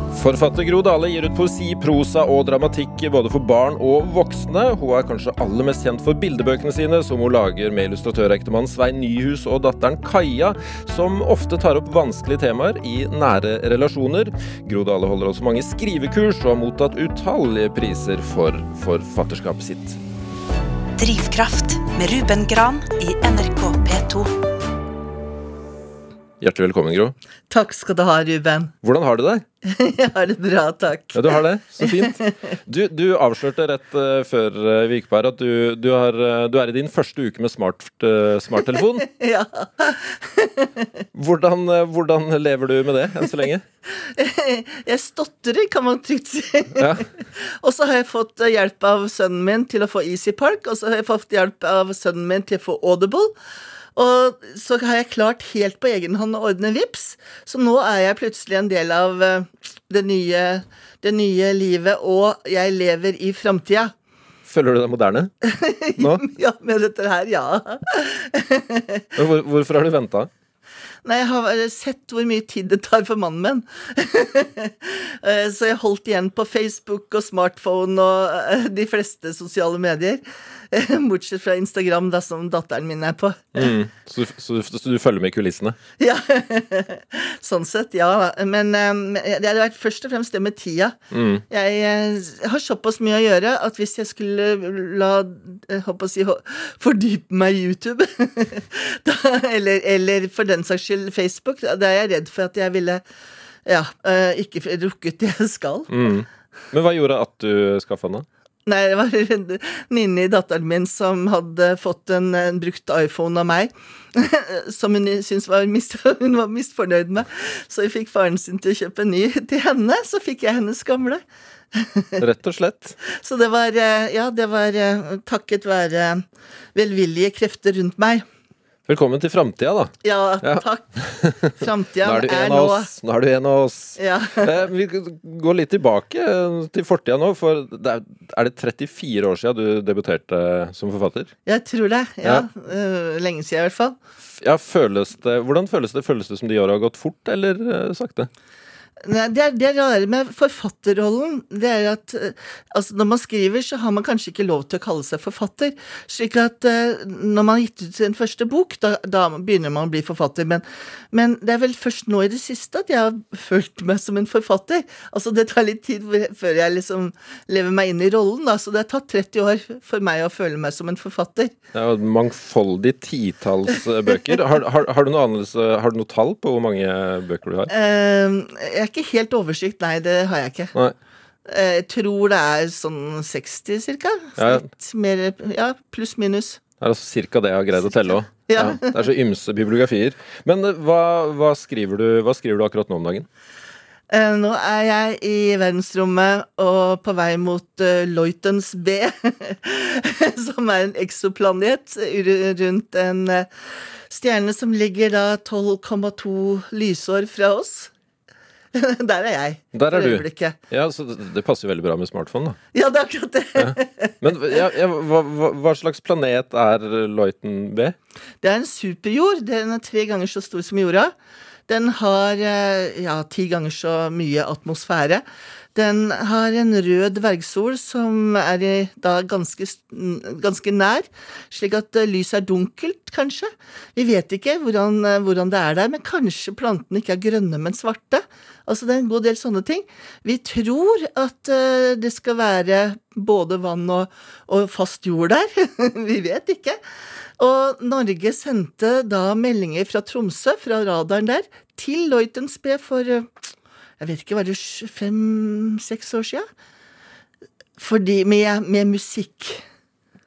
Forfatter Gro Dale gir ut poesi, prosa og dramatikk både for barn og voksne. Hun er kanskje aller mest kjent for bildebøkene sine, som hun lager med illustratørektemannen Svein Nyhus og datteren Kaja, som ofte tar opp vanskelige temaer i nære relasjoner. Gro Dale holder også mange skrivekurs og har mottatt utallige priser for forfatterskapet sitt. Drivkraft med Ruben Gran i NRK P2. Hjertelig velkommen, Gro. Takk skal du ha, Ruben. Hvordan har du det? Jeg har det bra, takk. Ja, du har det. Så fint. Du, du avslørte rett uh, før uh, vi gikk på her at du, du, har, uh, du, er i din første uke med smart, smarttelefon. ja. hvordan, hvordan, lever du med det enn så lenge? Jeg stotrer, kan man trygt si. Ja. og så har jeg fått hjelp av sønnen min til å få Easy Park, og så har jeg fått hjelp av sønnen min til å få Audible. Og så har jeg klart helt på egen hånd å ordne VIPS, så nå er jeg plutselig en del av eh, det nye, det nye livet, og jeg lever i framtida. Føler du deg moderne nå? ja, med dette her, ja. Hvor, hvorfor har du venta? Nei, jeg har sett hvor mye tid det tar for mannen min. Eh, så jeg holdt igjen på Facebook og smartphone og eh, de fleste sosiale medier. Bortsett fra Instagram, da, som datteren min er på. Mm. Så, så, så, du følger med i kulissene? Ja. sånn sett, ja. Men um, det hadde vært først og fremst det med tida. Mm. Jeg, jeg, eh, har såpass mye å gjøre at hvis jeg skulle la håper å si, fordype meg i YouTube, da, eller, eller, for den saks skyld Facebook, da er jeg redd for at jeg ville ja, ikke rukket det jeg skal. Mm. Men hva gjorde at du skaffa den? Nei, det var Ninni, datteren min, som hadde fått en, en brukt iPhone av meg. Som hun syntes var, mist, hun var misfornøyd med. Så vi fikk faren sin til å kjøpe en ny til henne. Så fikk jeg hennes gamle. Rett og slett. Så det var, eh, ja, det var eh, takket være velvillige krefter rundt meg. Velkommen til framtida, da. Ja, takk. Framtida er, er nå. Nå er du en av oss. Ja. eh, vi går litt tilbake eh, til fortida nå. For det er, er, det 34 år siden du debuterte som forfatter? Jeg tror det. Ja. ja. Uh, lenge siden, i hvert fall. Ja, føles det, Hvordan føles det? Føles det som de åra har gått fort, eller sakte? Nei, det, er, det rare med forfatterrollen, det er at eh, altså, når man skriver, så har man kanskje ikke lov til å kalle seg forfatter. Slik at uh, når man har gitt ut sin første bok, da, da, begynner man å bli forfatter. Men, men, det er vel først nå i det siste at jeg har følt meg som en forfatter. Altså, det tar litt tid før jeg liksom lever meg inn i rollen, da. Så det har tatt 30 år for meg å føle meg som en forfatter. Det er jo et mangfoldig titalls eh, bøker. Har, har, har, du noe annet har du noe tall på hvor mange bøker du har? Uh, jeg ikke helt oversikt, nei, det har jeg ikke. Nei. Eh, jeg tror det er sånn 60 cirka. Ja. Mer, ja, pluss-minus. Det er altså ca. det jeg har greid å telle òg. Ja. ja. det er så ymse bibliografier. Men eh, hva, hva, skriver du, hva, skriver du, akkurat nå om dagen? Eh, nå er jeg i verdensrommet og på vei mot Leutens B, som er en eksoplanet rundt en stjerne som ligger da 12,2 lysår fra oss. Der er jeg. Der er du. Ja, så det, passer veldig bra med smartphone, da. Ja, det er akkurat det. Ja. Men ja, ja, hva, hva, slags planet er Leuten B? Det er en superjord. Den er tre ganger så stor som jorda. Den har eh, ja, ti ganger så mye atmosfære. Den har en rød dvergsol som er da ganske, ganske nær, slik at eh, lyset er dunkelt, kanskje. Vi vet ikke hvordan, eh, hvordan, det er der, men kanskje plantene ikke er grønne, men svarte. Altså det er en god del sånne ting. Vi tror at uh, det skal være både vann og, og fast jord der. Vi vet ikke. Og Norge sendte da meldinger fra Tromsø, fra radaren der, til Leutens for jeg vet ikke, var det fem-seks år sia? Fordi med, med musikk.